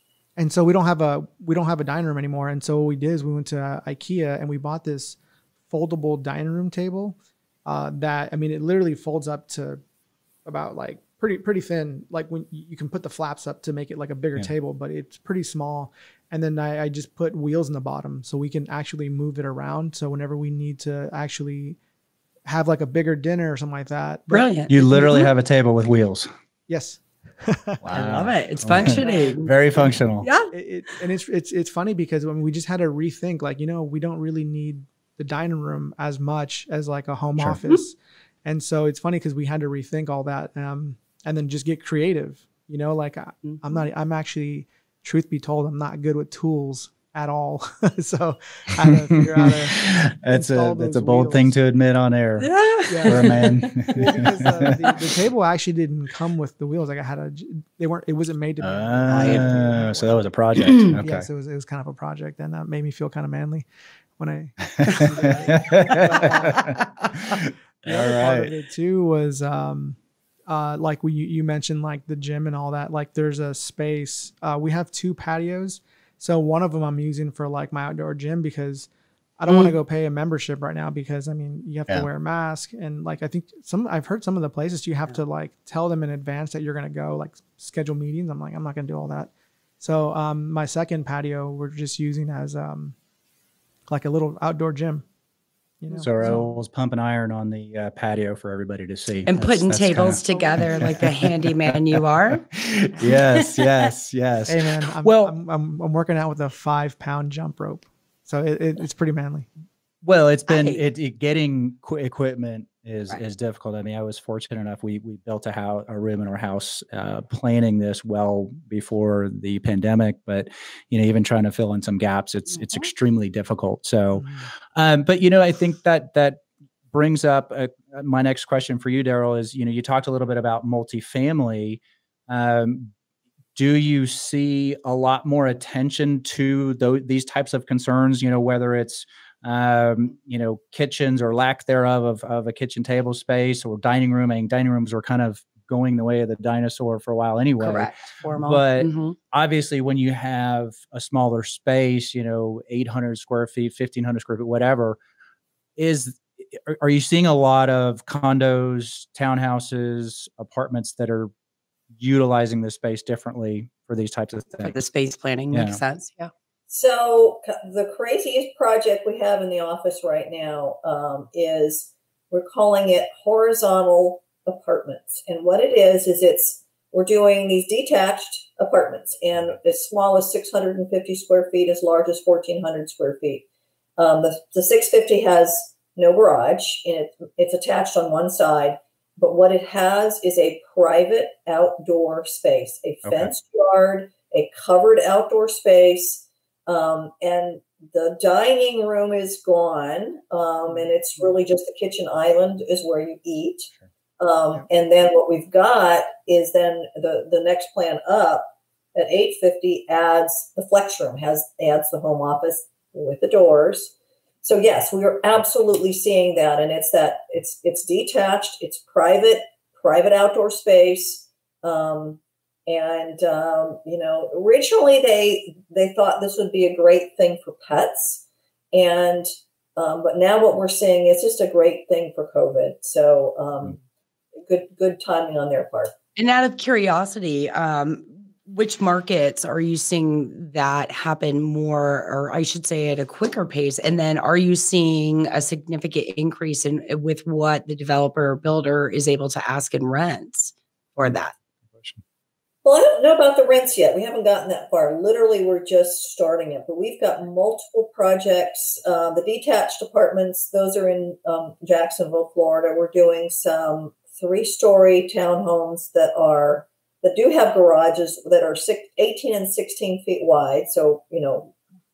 and so we don't have a we don't have a dining room anymore. And so what we did is we went to uh, IKEA and we bought this foldable dining room table uh, that I mean it literally folds up to about like pretty pretty thin. Like when you can put the flaps up to make it like a bigger yeah. table, but it's pretty small. And then I, I just put wheels in the bottom so we can actually move it around. So whenever we need to actually have like a bigger dinner or something like that. Brilliant. You literally mm-hmm. have a table with wheels. Yes. wow. I love it. It's functioning. Very functional. Yeah. It, it, and it's it's it's funny because when we just had to rethink, like you know, we don't really need the dining room as much as like a home sure. office, and so it's funny because we had to rethink all that. Um, and then just get creative. You know, like I, am mm-hmm. not, I'm actually, truth be told, I'm not good with tools at all. so I had to figure out that's a that's a bold wheels. thing to admit on air yeah. for a man. because uh, the, the, table actually didn't come with the wheels. Like I had a, they weren't. It wasn't made to. Be uh, so that was a project. okay. Yes, it was. It was kind of a project, and that made me feel kind of manly when I. other right. part of it too was um, uh, like we, you mentioned, like the gym and all that, like there's a space. Uh, we have two patios. So one of them I'm using for like my outdoor gym because I don't mm. want to go pay a membership right now because I mean you have yeah. to wear a mask and like I think some I've heard some of the places you have yeah. to like tell them in advance that you're gonna go like schedule meetings. I'm like I'm not gonna do all that. So um, my second patio we're just using as um, like a little outdoor gym. You know, so Raul's pumping iron on the uh, patio for everybody to see, and that's, putting that's tables kinda... together like the handyman you are. yes, yes, yes. Hey man, I'm, well, I'm, I'm, I'm, working out with a five pound jump rope, so it, it, it's pretty manly. Well, it's been Right. it, it getting qu- equipment is Right. is difficult. I mean, I was fortunate enough we we built a house a room in our house uh, planning this well before the pandemic, but you know even trying to fill in some gaps, it's it's Mhm. extremely difficult. So, Mhm. um, but you know, I think that that brings up uh, my next question for you, Deryl. Is you know you talked a little bit about multifamily. Um, do you see a lot more attention to tho- these types of concerns? You know, whether it's um, you know kitchens or lack thereof of, of a kitchen table space or dining room. I think dining rooms were kind of going the way of the dinosaur for a while anyway. Correct. Formal. But Mhm. obviously when you have a smaller space you know 800 square feet 1500 square feet whatever is are- are you seeing a lot of condos townhouses apartments that are utilizing the space differently for these types of for things the space planning Yeah. makes sense. Yeah. So the craziest project we have in the office right now um, is we're calling it horizontal apartments, and what it is is it's we're doing these detached apartments, and as small as 650 square feet, as large as 1,400 square feet. Um, the, the 650 has no garage, and it, it's attached on one side. But what it has is a private outdoor space, a Okay. fenced yard, a covered outdoor space, um, and the dining room is gone, um, and it's really just the kitchen island is where you eat. Um, And then what we've got is then the the next plan up at 850 adds the flex room, has adds the home office with the doors. So yes, we are absolutely seeing that, and it's that it's it's detached, it's private, private outdoor space. Um, and um, you know, originally they they thought this would be a great thing for pets, and um, but now what we're seeing is just a great thing for COVID. So um, good good timing on their part. And out of curiosity, um, which markets are you seeing that happen more, or I should say, at a quicker pace? And then, are you seeing a significant increase in with what the developer or builder is able to ask in rents for that? Well, I don't know about the rents yet. We haven't gotten that far. Literally, we're just starting it, but we've got multiple projects. Uh, the detached apartments, those are in um, Jacksonville, Florida. We're doing some three-story townhomes that are that do have garages that are six, 18 and 16 feet wide. So you know,